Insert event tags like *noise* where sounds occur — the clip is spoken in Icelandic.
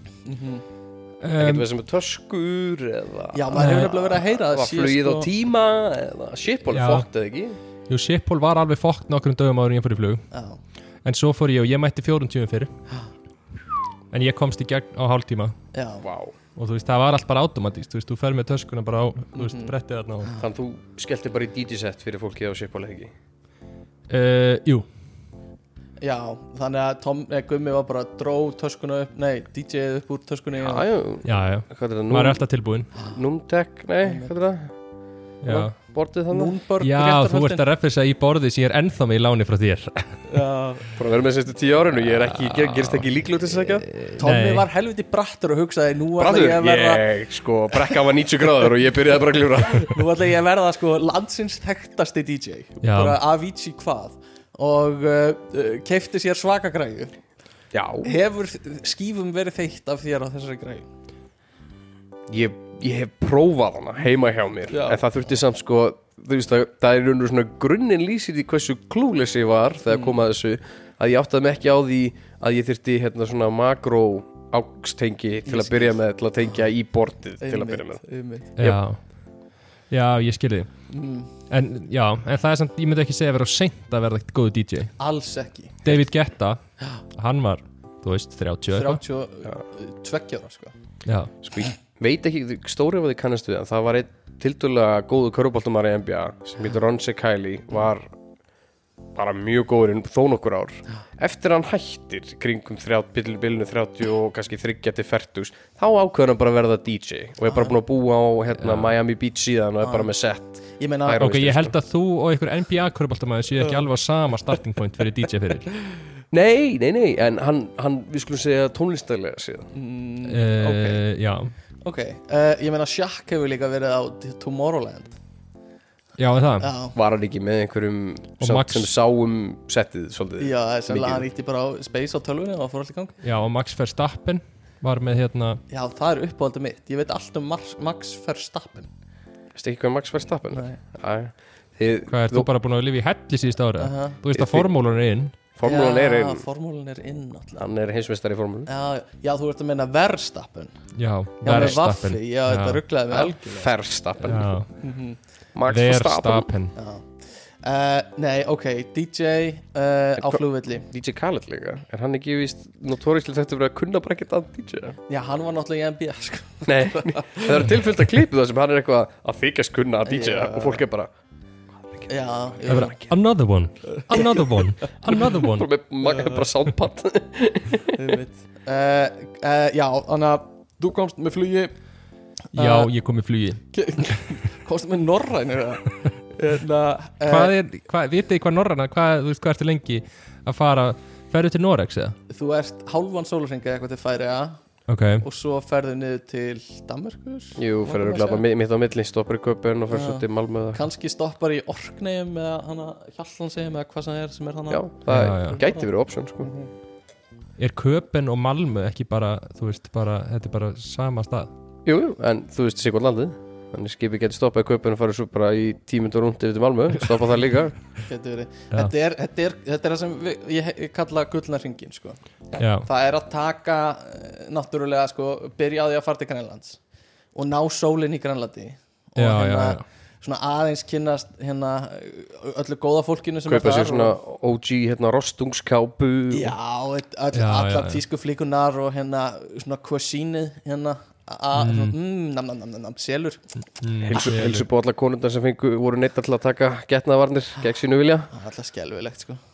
Mm Ekkert um, verið sem er töskur eða Já, maður hefur Nei. nefnilega verið að heyra að Var sé, flugið á sko- tíma eða shipból Já. fótt eða ekki Jú, Sipol var alveg fókt nokkrum dögum áður en ég fór í flug Já, En svo fór ég og ég mætti fjórum tíum fyrir En ég komst í gegn á hálftíma já, Vá Og þú veist, það var allt bara automatist Þú veist, þú fer með töskuna bara á, þú veist, brettið þarna og Þannig þú skellti bara í DJ-set fyrir fólkið á shipból eða ekki uh, Jú, já Þannig að Tom, eh, Gummi var bara dró töskuna upp, nei, DJ-ið upp úr töskunni og- Jájú já, já Hvað er Maður er þetta? alltaf tilbúinn Numtek? Nei, hvað er það? Já, Bortið þannig? Núnborg já þú réttarhöldin. ert að refersa í borði sem ég er ennþá með í láni frá þér Já. Bara að vera með sérstu tíu árinu Ég er ekki, ger, gerst ekki líklu til þess að ekki Tommi Nei. var helviti brattur og hugsaði nú ætla Bræður, ég að verða, ég sko brekka var 90 gráður og ég byrjaði bara að gljúra nú ætla ég að verða sko, landsins þekktasti DJ Já. bara Avicii hvað og uh, uh, keifti sér svaka græju *laughs* Já hefur skífum verið þeitt af þér á þessari græju ég, ég hef prófað hana heima hjá mér Já. en það þurfti samt sko þú veist að það er raunur svona grunnin lýsir í hversu klúles ég var þegar mm. kom að þessu að ég áttaði mig ekki á því að ég þurfti hérna svona makró ákstengi til að byrja með til að tengja í bortið til að byrja með einmitt. Jep. Já, já, ég skilði Mm, En já, en það er samt, ég myndi ekki segja að vera seint að verða góðu DJ alls ekki David Guetta, hann var, þú veist, 30 eitthvað 32 ára sko Já, sko ég veit ekki, stórið var þið kannast við en það var einn tildulega góðu köruboltumar í NBA sem heitir Ron Sekæli var bara mjög góður en þó nokkur ár eftir að hann hættir kringum þrját, bilinu 30 og kannski 30 til 40 þá ákveður hann bara að verða DJ og er bara búin að búa á hérna, Miami Beach síðan og er bara með set ég meina Æra. ok, ég held að þú og einhver NBA-körbóltamæður séu ekki alveg á sama starting point fyrir DJ fyrir *laughs* Mm. nei, nei, nei, en hann, hann við skulum segja tónlistaglega síðan uh, Eh, Já, Ok, uh, ég meina Shaq hefur líka verið á Tomorrowland Já, er það Já, Var hann ekki með einhverjum Og sem, Max- sem sáum settið svolítið já það er sannlega mikið. hann ítti bara á Space á tölvunni og það fór allt í gang Já, og Max Verstappen var með hérna Já, það er uppáhaldið mitt, ég veit allt um Max, Max Verstappen Veistu ekki hvað Max Verstappen er? Nei. Æ, Þið, Hvað er þú bara búin að lifa í helli síðust ára? Aha. Þú veist að formúlan er inn formúlan já, er einn Formúlan er inn alltaf Hann er heimsmeistari í formúlan Já, já, þú ert að meina Verstappen Já, Já, með Verstappen vaffi, já, þetta rugglaði mig algjör Verstappen Já, Max Verstappen Verstappen Mhm. Já Uh, nei, ok, DJ uh, á hva- flugvelli DJ Khaled líka Er hann ekki víst notóriðslega þetta fyrir að kunna bara ekkert að DJ Já, hann var náttúrulega í NBA sko. Nei, *laughs* það er tilfyllt að klipu það sem hann er eitthvað að þykjast kunna að DJ Já. og fólk er bara Já, Það já, verður Another one, another one, another *laughs* one bara með maga bara soundpad einmitt. uh, uh, já þannig að þú komst með flugi Já, Uh, ég kom í flugi komst með norrænir Hérna Hvað er, hvað, vitið þið hvað norrana, hvað, þú veist hvað ertu lengi að fara Ferðu til Norex eða? Þú ert hálfan sólarsengi eitthvað til færiða Ok, og svo ferðu niður til Danmarkur Jú, fyrir að glata mitt á milli stoppar í köpun og fyrir Já. svo til Malmöða Kanski stoppar í Orkneim eða hana Hjallansheim eða hvað sem er sem er hana Já, það Já, já. gæti verið option sko. er Köpen og Malmö ekki bara, þú veist, bara, þetta er bara sama stað Jú, jú, en þú veist sikkert landið Þannig skipi getur stoppað í köpun og farið svo bara í tímundur rúndi yfir til Malmö Stoppa það líka Þetta er, þetta, er, þetta, er, þetta er það sem við, ég, ég kalla gullna hringin sko. Já, Það er að taka eh, náttúrulega sko, byrja á því að fara til Grænlands og ná sólinn í Grænlandi og hérna Já, já, já. svona aðeins kynnast hérna eh, öllu góða fólkinu sem Kaupa er sér þar svona og, OG hérna rostungskápu Já, öll, öll, Já, allar já, já. tísku flíkunar og hérna svona kusínið hérna a- svona, mm, nam, nam, nam, nam, nam, selur Mm. Hilsu, hilsu búið alla konundar sem fengu voru neittar til að taka getnaðvarnir gegn sínu vilja Það er alltaf skelvilegt sko